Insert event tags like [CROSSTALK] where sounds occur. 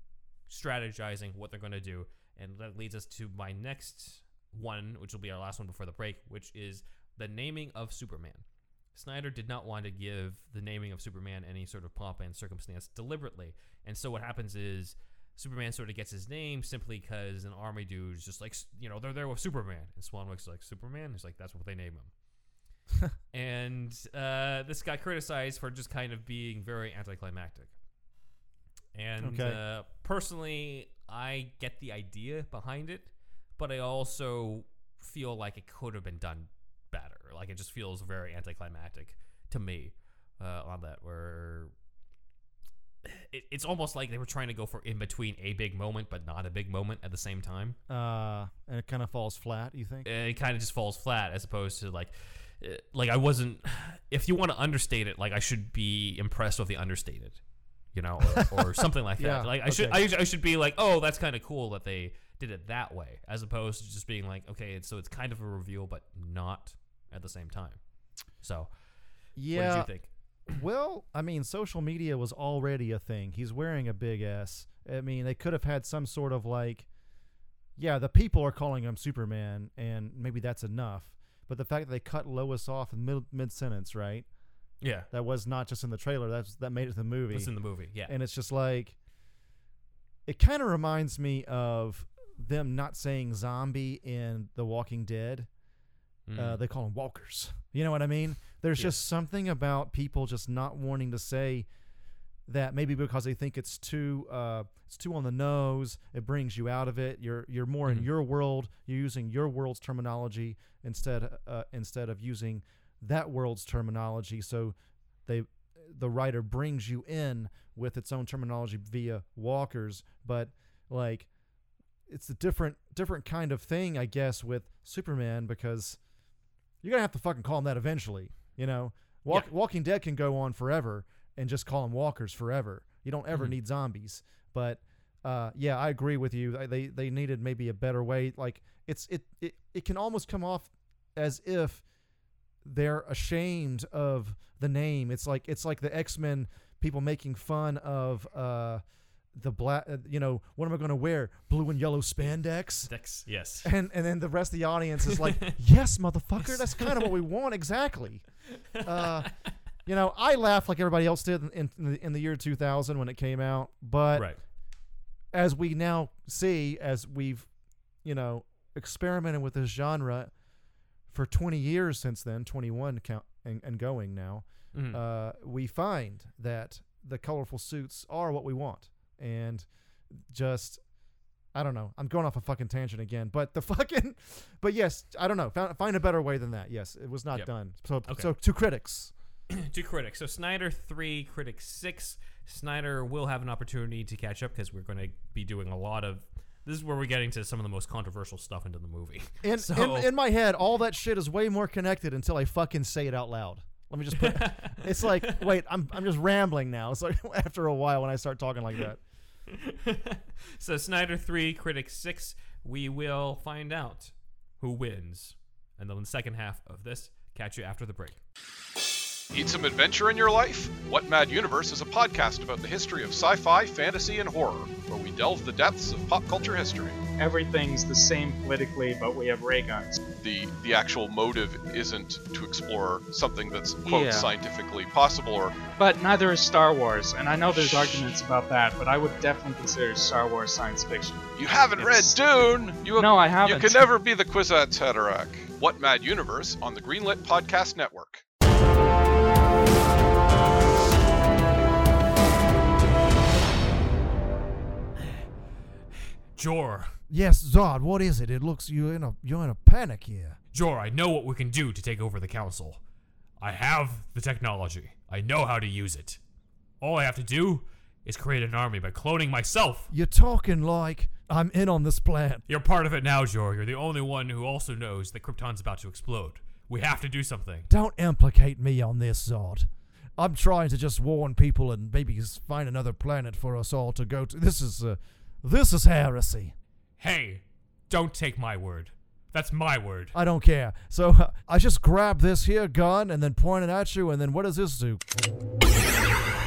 strategizing what they're going to do, and that leads us to my next one, which will be our last one before the break, which is the naming of Superman. Snyder did not want to give the naming of Superman any sort of pomp and circumstance deliberately, and so what happens is. Superman sort of gets his name simply because an army dude is just like, you know, they're there with Superman. And Swanwick's like, Superman? He's like, that's what they name him [LAUGHS] and uh, this got criticized for just kind of being very anticlimactic. And Okay. uh, personally, I get the idea behind it, but I also feel like it could have been done better. Like it just feels very anticlimactic to me uh, on that, where it, it's almost like they were trying to go for in between a big moment, but not a big moment at the same time Uh, and it kind of falls flat. You think? it kind of just falls flat as opposed to like Uh, like I wasn't if you want to understate it like I should be impressed with the understated you know or, [LAUGHS] or something like that Yeah, like I should I, okay. should- I should be like oh that's kind of cool that they did it that way as opposed to just being like okay it's, so it's kind of a reveal but not at the same time so Yeah. what did you think Well, I mean, social media was already a thing. He's wearing a big S. I mean, they could have had some sort of like, yeah, the people are calling him Superman, and maybe that's enough. But the fact that they cut Lois off in mid mid sentence, right? yeah That was not just in the trailer. That's that made it to the movie. it's in the movie yeah and it's just like it kind of reminds me of them not saying zombie in The Walking Dead. Uh, Mm. they call them walkers. You know what I mean? There's Yeah. just something about people just not wanting to say that maybe because they think it's too uh, it's too on the nose. It brings you out of it. You're you're more in Mhm. your world. You're using your world's terminology instead uh, instead of using that world's terminology. So they the writer brings you in with its own terminology via walkers, but like it's a different different kind of thing, I guess, with Superman because you're gonna have to fucking call him that eventually. You know, Walk, Yeah. Walking Dead can go on forever and just call them walkers forever. You don't ever Mhm. need zombies. But uh, yeah, I agree with you. They they needed maybe a better way. Like it's it it, it can almost come off as if they're ashamed of the name. It's like it's like the X Men people making fun of uh, the black. Uh, you know, what am I going to wear? Blue and yellow spandex. Dex, yes And and then the rest of the audience is like, [LAUGHS] yes, motherfucker. That's kind of what we want exactly. [LAUGHS] Uh, you know, I laughed like everybody else did in, in, the, in the year 2000 when it came out, but right as we now see, as we've, you know, experimented with this genre for 20 years since then, 21 count and, and going now, Mhm. uh, we find that the colorful suits are what we want. And just, I don't know. I'm going off a fucking tangent again, but the [LAUGHS] fucking, but yes, I don't know. Find, find a better way than that. Yes, it was not Yep. done. So, Okay. so to critics. [CLEARS THROAT] to critics. So Snyder three, critics six. Snyder will have an opportunity to catch up because we're going to be doing a lot of. This is where we're getting to some of the most controversial stuff into the movie. In, [LAUGHS] So- in, in my head, all that shit is way more connected until I fucking say it out loud. Let me just put. [LAUGHS] it's like, wait, I'm I'm just rambling now. It's like [LAUGHS] after a while when I start talking like that. so Snyder three, critics six. We will find out who wins, and then the second half of this, catch you after the break. Need some adventure in your life? What Mad Universe is a podcast about the history of sci fi, fantasy, and horror, where we delve the depths of pop culture history. Everything's the same politically, but we have ray guns. The, the actual motive isn't to explore something that's, quote, Yeah. scientifically possible or But neither is Star Wars, and I know there's arguments about that, but I would definitely consider Star Wars science fiction. You haven't It's- read Dune. You No, I haven't. You can never be the Kwisatz Haderach. What Mad Universe on the Greenlit Podcast Network. Jor, Yes, Zod. What is it? It looks you in a you're in a panic here. Jor, I know what we can do to take over the council. I have the technology. I know how to use it. All I have to do is create an army by cloning myself. You're talking like I'm in on this plan. You're part of it now, Jor. You're the only one who also knows that Krypton's about to explode. We have to do something. Don't implicate me on this, Zod. I'm trying to just warn people and maybe find another planet for us all to go to. This is uh, this is heresy. Hey, don't take my word. That's my word. I don't care. So uh, [LAUGHS] I just grab this here gun and then point it at you, and then what does this do?